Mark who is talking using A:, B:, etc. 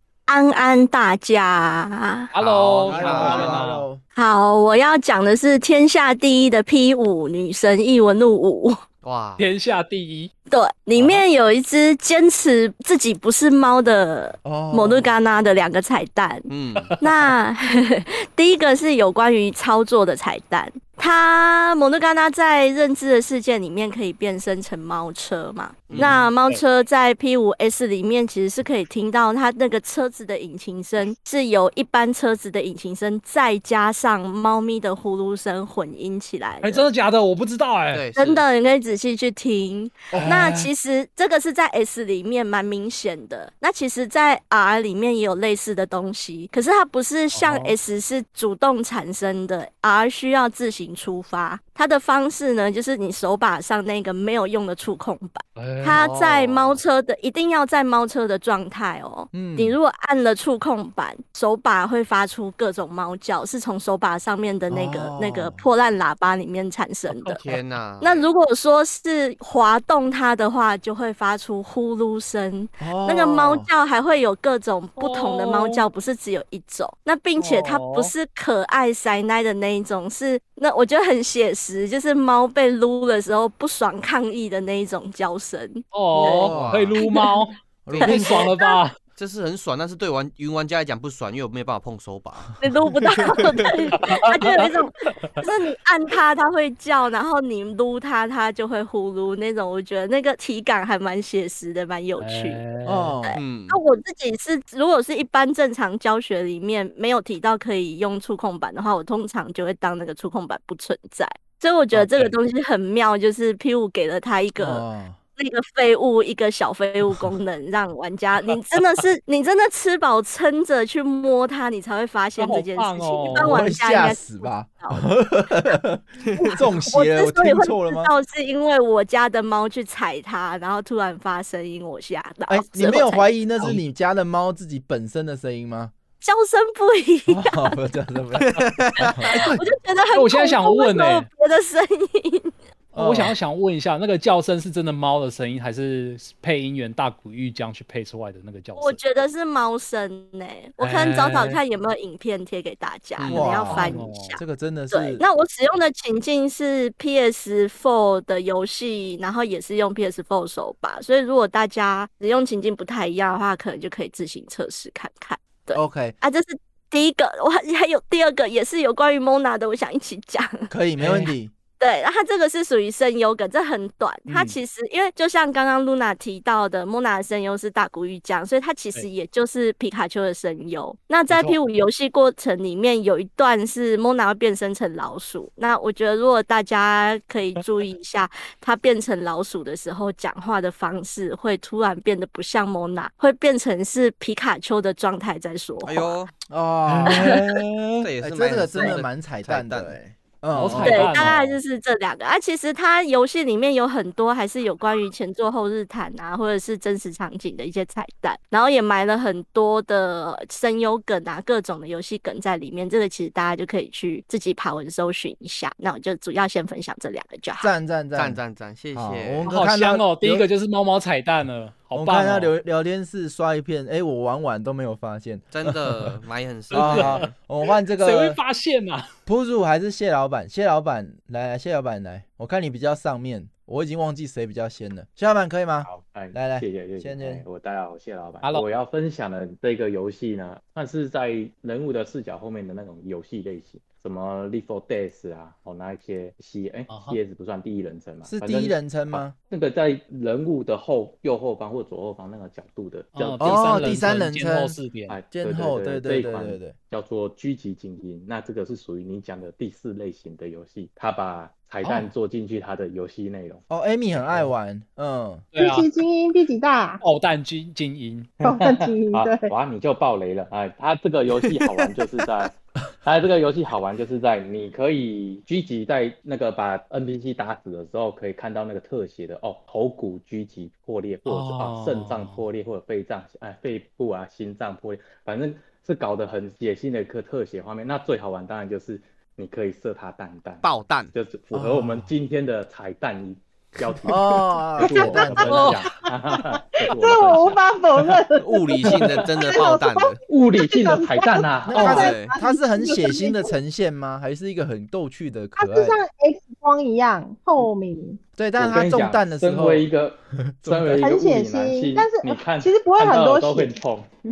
A: 安安大家
B: 哼，Hello，
A: 哦
C: 好
D: Hello，Hello，
C: 好
D: Hello
A: 好，我要讲的是天下第一的 P 五女神异闻录五。
C: 哇，
B: 天下第一，
A: 对，里面有一只坚持自己不是猫的
D: 哦
A: 某杜嘎纳的两个彩蛋。
C: 嗯，
A: 那 第一个是有关于操作的彩蛋，它蒙德嘎纳在认知的世界里面可以变身成猫车嘛？那猫车在 P 五 S 里面其实是可以听到它那个车子的引擎声是由一般车子的引擎声再加上猫咪的呼噜声混音起来的
B: 哎，真的假的？我不知道哎，
C: 对，
A: 真
C: 是
A: 的，你可以仔细去听。
D: 哦
A: 那其实这个是在 S 里面蛮明显的，那其实，在 R 里面也有类似的东西，可是它不是
D: 哦
A: 像 S 是主动产生的、r 需要自行出发。它的方式呢，就是你手把上那个没有用的触控板，
D: 嗯
B: 哎
A: 它在
C: 哦
A: 猫车的一定要在猫车的状态哦。
D: 嗯
A: 你如果按了触控板，手把会发出各种猫叫，是从手把上面的那个、那个
D: 哦
A: 破烂喇叭里面产生的。
C: 天哪！
A: 那如果说是滑动它的话，就会发出呼噜声。那个猫叫还会有各种不同的猫叫，不是只有一种。那并且它不是可爱塞奶的那一种，是那我觉得很写实，就是猫被撸的时候不爽抗议的那一种叫声。
B: 哦，可以撸猫，
D: 对
B: 太爽了吧？
C: 这是很爽，但是对玩云玩家来讲不爽，因为我没有办法碰手把。
A: 你撸不到，对，它就有一种，就是你按它它会叫，然后你撸它它就会呼噜那种。我觉得那个体感还蛮写实的，蛮有趣的。
B: 哎，
D: 哦，
C: 嗯
A: 那，我自己是，如果是一般正常教学里面没有提到可以用触控板的话，我通常就会当那个触控板不存在。所以我觉得这个东西很妙，就是 P 五给了他一个、
D: 哦
A: 那个废物一个小废物功 能，让玩家你真的是你真的吃饱撑着去摸它，你才会发现这件事
B: 好
A: 情。
B: 棒哦
A: 一
B: 那
A: 般
D: 我
A: 玩
D: 会
A: 家应
D: 吓
A: 该
D: 死
A: 是
D: 吧
A: 不知道？
D: 中
A: 我
D: 邪了，
A: 之
D: 我
A: 所以
D: 听
A: 会
D: 错了
A: 知
D: 吗？
A: 道，是因为我家的猫去踩它，然后突然发声音，我吓到。
D: 哎，
A: 所以
D: 你
A: 我
D: 没有
A: 才
D: 怀疑那是你家的猫自己本身的声音吗？
A: 叫声不一样。
D: 哦不对不对，
A: 我就觉得很恐
B: 哎
A: 怖。
B: 我现在想问
A: 为什么
B: 欸
A: 有别的声音，
D: 哦
B: 我想要想问一下，那个叫声是真的猫的声音，还是配音员大谷玉江去配出来的那个 叫
A: 我
B: 声？
A: 觉得是猫声呢。我可能找找看有没有影片贴给大家，
C: 嗯
A: 你们要
D: 哎哇
A: 翻一下。
D: 哦这个真的
A: 对
D: 是，
A: 那我使用的情境是 PS4 的游戏，然后也是用 PS4 手把，所以如果大家使用情境不太一样的话，可能就可以自行测试看看
D: OK，
A: 啊。这是第一个，我还还有第二个，也是有关于 Mona 的，我想一起讲。
D: 可以没问题。
A: 对，那它这个是属于声优梗，这很短。它
E: 嗯
A: 其实因为就像刚刚露娜提到的，莫娜的声优是大谷玉江，所以它其实也就是皮卡丘的声优。那在 P 五游戏过程里面，有一段是莫娜变身成老鼠。那我觉得如果大家可以注意一下，她变成老鼠的时候讲话的方式会突然变得不像莫娜，会变成是皮卡丘的状态在说话。
C: 哎呦，
D: 哦，
C: 这也
D: 哎
C: 是
D: 这
C: 蛮
D: 个真的
C: 这个
D: 蛮彩蛋的
C: 彩蛋
D: 哎，
C: 好彩
A: 对
C: 蛋哦，
A: 大概就是这两个啊。其实它游戏里面有很多还是有关于前作后日谈啊，或者是真实场景的一些彩蛋，然后也埋了很多的声优梗啊，各种的游戏梗在里面。这个其实大家就可以去自己爬文搜寻一下。那我就主要先分享这两个就好。
D: 赞赞赞
C: 赞赞赞，谢谢。
D: 好我们
B: 好
D: 看到
B: 香哦！第一
D: 有
B: 个就是猫猫彩蛋了，好
D: 我
B: 棒
D: 看到聊
B: 哦！
D: 聊天室刷一片，哎，我玩完都没有发现，啊
C: 真的埋 很深。
D: 好好，
F: 啊
D: 我换这个，
B: 谁会发现啊？
D: 铺主还是谢老板？谢老板来，来谢老板来，我看你比较上面，我已经忘记谁比较先了。谢老板可以吗？
G: 好，哎，
D: 来来
G: 谢谢谢谢，
D: 先
G: 哎
D: 先
G: 我大家好，谢老板。
D: Hello
G: 我要分享的这个游戏呢，算是在人物的视角后面的那种游戏类型，什么 Leaf of Death 啊，哦，那一些 C 哎、
D: 啊哈
G: CS 不算第一人称嘛，
D: 是
G: 反
D: 第
G: 正啊
D: 一人称吗？
G: 那个在人物的后右后方或左后方那个角度的叫
D: 哦第三人称
G: 称
D: 第三人称监后视点
G: 哎，
D: 监
G: 对对
D: 后
G: 对
D: 对对
G: 这一款
D: 对对对
G: 叫做狙击精英。那这个是属于你讲的第四类型的游戏，它把彩蛋
D: 哦
G: 做进去它的游戏内容。
D: 哦，Amy 很爱玩，嗯，
F: 狙击精英第几大？
B: 爆弹精精英，
F: 爆弹精英
G: 啊
F: 对，
G: 哇，你就爆雷了！哎，它这个游戏好 玩就是在，它这个游戏好玩就是在你可以狙击在那个把 NPC 打死的时候，可以看到那个特写的哦，头骨狙击破裂，或者是
B: 哦
G: 啊肾脏破裂，或者肺脏哎肺部啊心脏破裂，反正是搞得很血腥的一个特写画面。那最好玩当然就是你可以射它蛋蛋，
C: 爆蛋
G: 就是符合我们
B: 哦
G: 今天的彩蛋一标题
D: 哦
G: 这是 我们的分
D: 哦
G: 享哈哈哈，这是我们的分
F: 这
G: 享
F: 我无法否认。
C: 物理性的
G: 哎
C: 真的爆弹了，
G: 物理性的彩 蛋啊！
D: 那
G: 哦
D: 它
C: 对
D: 是它是很血腥的呈现吗？还是一个很逗趣的可
F: 它就
D: 爱
F: 像？X 光一样透明，
D: 对，但是
G: 我
D: 它
G: 跟你
D: 中
G: 讲
D: 弹的时
G: 身
D: 候，
G: 为一 个身为一个
F: 很
G: 物理
F: 血
G: 男性
F: 腥，，但是呃
G: 你看，
F: 其实不会
G: 看
F: 很
G: 到
F: 多
G: 的都会
F: 血，
G: 痛。